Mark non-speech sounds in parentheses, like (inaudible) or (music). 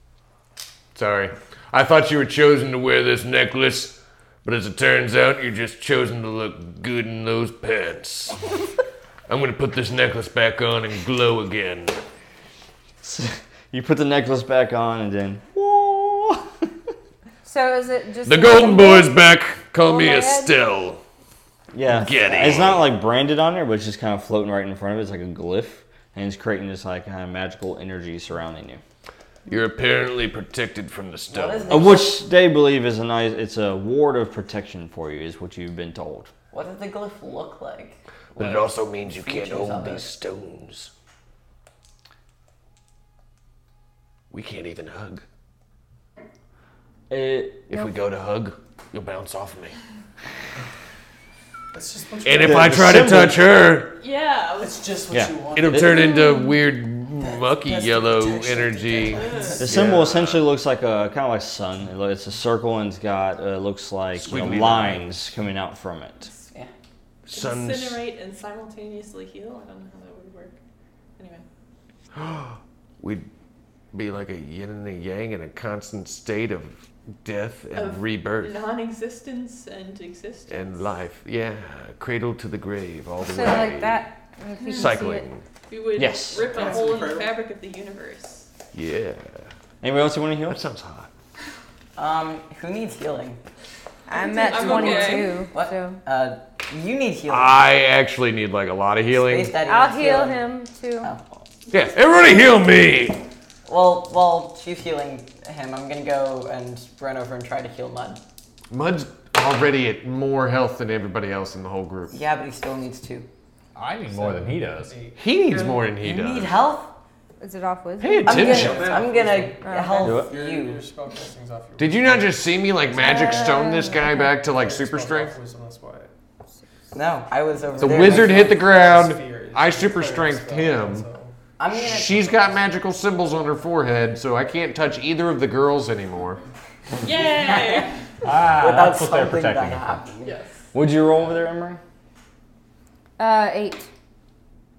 Sorry. I thought you were chosen to wear this necklace, but as it turns out, you're just chosen to look good in (laughs) those pants. I'm going to put this necklace back on and glow again. You put the necklace back on and then. Whoa! So is it just The a Golden symbol? Boy's back. Call Oh me my God. Estelle. yeah. Get it. It's not like branded on there, but it's just kind of floating right in front of it. It's like a glyph. And it's creating this like kind of magical energy surrounding you. You're apparently protected from the stone. What is Of the, which they believe is a nice it's a ward of protection for you, is what you've been told. what does the glyph look like? But it also means you can't Features of hold it. these stones. we can't even hug. It, If we go to hug, you'll bounce off of me. That's just what you And if Yeah, I the try to symbol- touch her, Yeah. I was- That's just what Yeah. you want. it'll It- turn into weird, mucky that's the yellow protection. energy. the symbol Yeah. essentially looks like a kind of like a sun. It lo- It's a circle and it's got uh, looks like you know, Squiggly lines coming out from it. Sun's Incinerate and simultaneously heal. I don't know how that would work. Anyway. we'd be like a yin and a yang in a constant state of death and Of rebirth Non-existence and existence. and life. Yeah, cradle to the grave, all the So way. like that. If you can see it. Cycling. We would Yes. rip a That's hole in the incredible. fabric of the universe. Yeah, Anybody else you want to heal? that sounds hot. Um, who needs healing? I'm at I'm 22, okay. What? so Uh, you need healing. I actually need like a lot of healing. Space Daddy I'll needs heal healing. him too. Oh. Yeah, everybody heal me. Well, while she's healing him, I'm gonna go and run over and try to heal Mud. Mud's already at more health than everybody else in the whole group. Yeah, but he still needs two. I need more than he does. He needs more than he You need does. health? Is it off with? Pay I'm attention. gonna, I'm gonna help Your, you. your spell casting's off your Did you not just see me like magic stone this guy back to like your super spell's strength? off wisdom, that's why. No, I was over The there. wizard hit the Sphere ground. is I your super cleric strengthed spell, him. so- I'm gonna. She's got magical symbols on her forehead, so I can't touch either of the girls anymore. Yay! (laughs) Ah, without that's what they're something protecting that him from. happened. yes. Would you roll over there, Emery? Uh, eight.